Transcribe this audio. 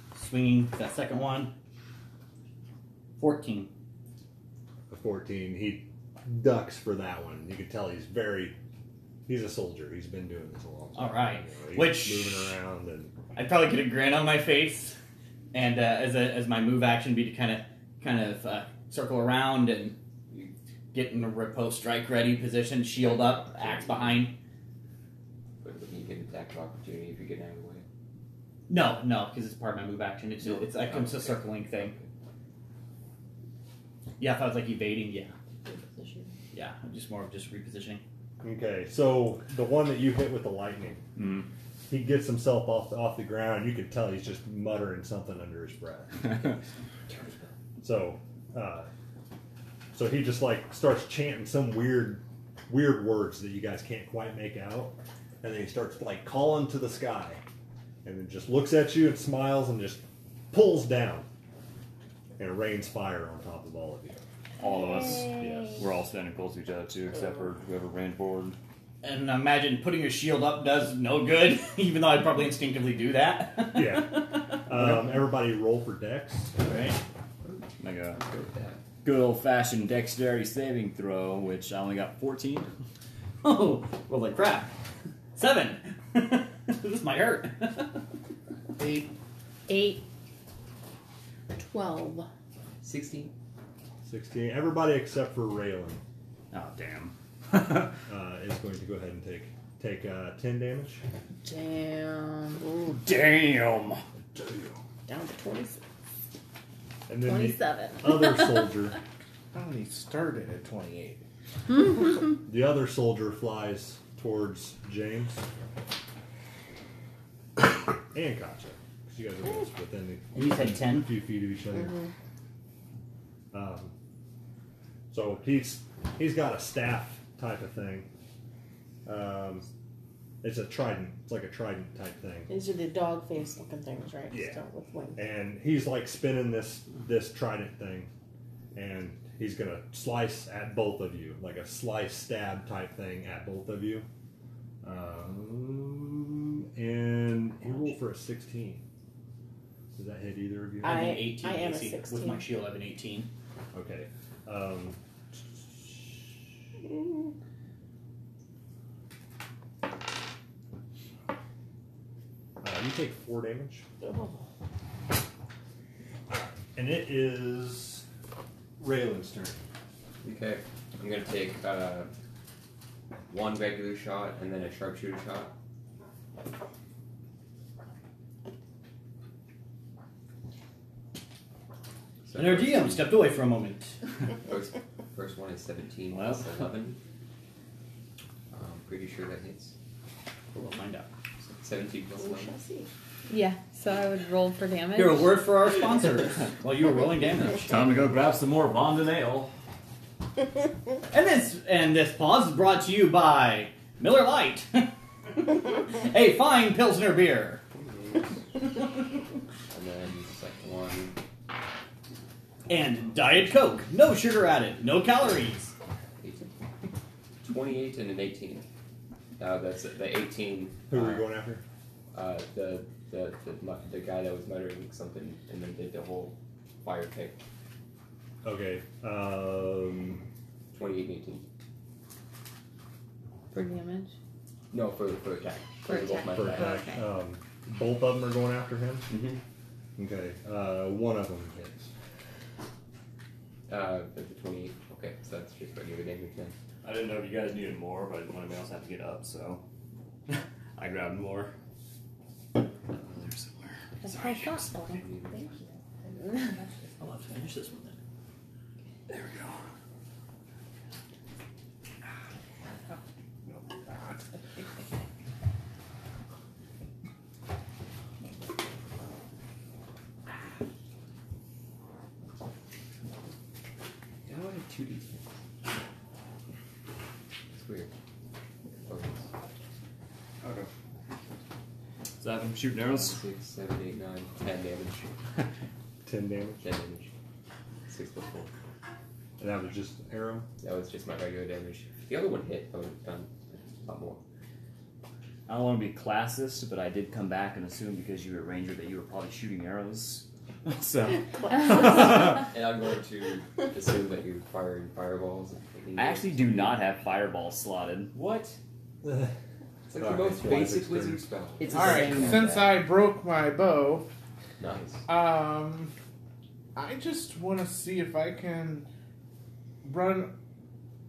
swinging that second one. 14. A fourteen. He ducks for that one. You can tell he's very. He's a soldier. He's been doing this a long time. All right. You know, he's Which- moving around and I'd probably get a grin on my face, and uh, as, a, as my move action be to kind of kind of uh, circle around and get in a riposte strike ready position, shield up, axe behind. But you get attack of opportunity if you get out of the way. No, no, because it's part of my move action. It's No. it's like it's a circling thing. Yeah, if I was like evading, yeah, yeah, I'm just more of just repositioning. okay, so the one that you hit with the lightning, Mm. he gets himself off off the ground. You can tell he's just muttering something under his breath. So, uh, so he just like starts chanting some weird, weird words that you guys can't quite make out, and then he starts like calling to the sky, and then just looks at you and smiles and just pulls down, and it rains fire on top of all of you. all of us. Yes. We're all standing close to each other too, except for whoever ran forward. And I imagine putting your shield up does no good, even though I'd probably instinctively do that. Yeah. Um, everybody roll for dex. Right. Like a Go with that. good old fashioned dexterity saving throw, which I only got 14. Oh, well, like crap. Seven. this might hurt. Eight. 8, 12. 16. Sixteen. Everybody except for Raylan. Oh damn. uh, is going to go ahead and take take uh, ten damage. Damn. Ooh, Damn. Down to 26. And then the 27. other soldier, I only started at 28. the other soldier flies towards James and Katja. 'cause You guys are both within the, And you said 10? a few feet of each other. Um, so he's he's got a staff type of thing. Um, it's a trident. It's like a trident type thing. These are the dog face looking things, right? Yeah. Still with wings. and he's like spinning this this trident thing, and he's gonna slice at both of you, like a slice stab type thing at both of you. Um, and he rolled for a sixteen. Does that hit either of you? I have I- an 18 I am a AC. With 16. my shield, I have an 18. Okay. Um, uh, you take four damage, Oh. and it is Raylan's turn. Okay, I'm gonna take uh, one regular shot and then a sharpshooter shot. So And our DM stepped away for a moment. First, first one is 17 Well. plus 11. I'm pretty sure that hits. We'll find out. 17 plus We 11. shall see. Yeah, so I would roll for damage. Here, a word for our sponsors. While you were rolling damage. Time to go grab some more Bond and Ale. And this and this pause is brought to you by Miller Lite, a fine Pilsner beer. And then the second one. And Diet Coke. No sugar added, no calories. 18. 28 and an 18. Uh, that's the 18. Who are uh, you going after? Uh, the, the, the, mu- the guy that was muttering something and then did the whole fire kick. Okay. Um, 28 and 18. for damage. No, for, for attack. For both attack. my for attacks. attack. Okay. Um, both of them are going after him. Mhm. Okay. Uh, one of them hits. Uh, that's a 28. Okay, so that's just regular damage then. I didn't know if you guys needed more, but I didn't want anyone else to have to get up, so I grabbed more. Oh, there's somewhere. That's my thought. though. Thank you. I'll have to finish this one then. There we go. Now I have 2d10. It's weird. Okay. Okay. So I'm shooting arrows. Six, seven, eight, nine, ten damage. Ten damage. Ten damage. Six plus four. And that was just arrow. That was just my regular damage. If the other one hit, I would have done a lot more. I don't want to be classist, but I did come back and assume because you were a ranger that you were probably shooting arrows. So I And I'm going to assume that you're firing fireballs. if you need actually do not have fireball slotted. What? it. it's like the Alright, most why basic six wizard turns? spell. It's a Alright, same- since I broke my bow, nice. um, I just want to see if I can run.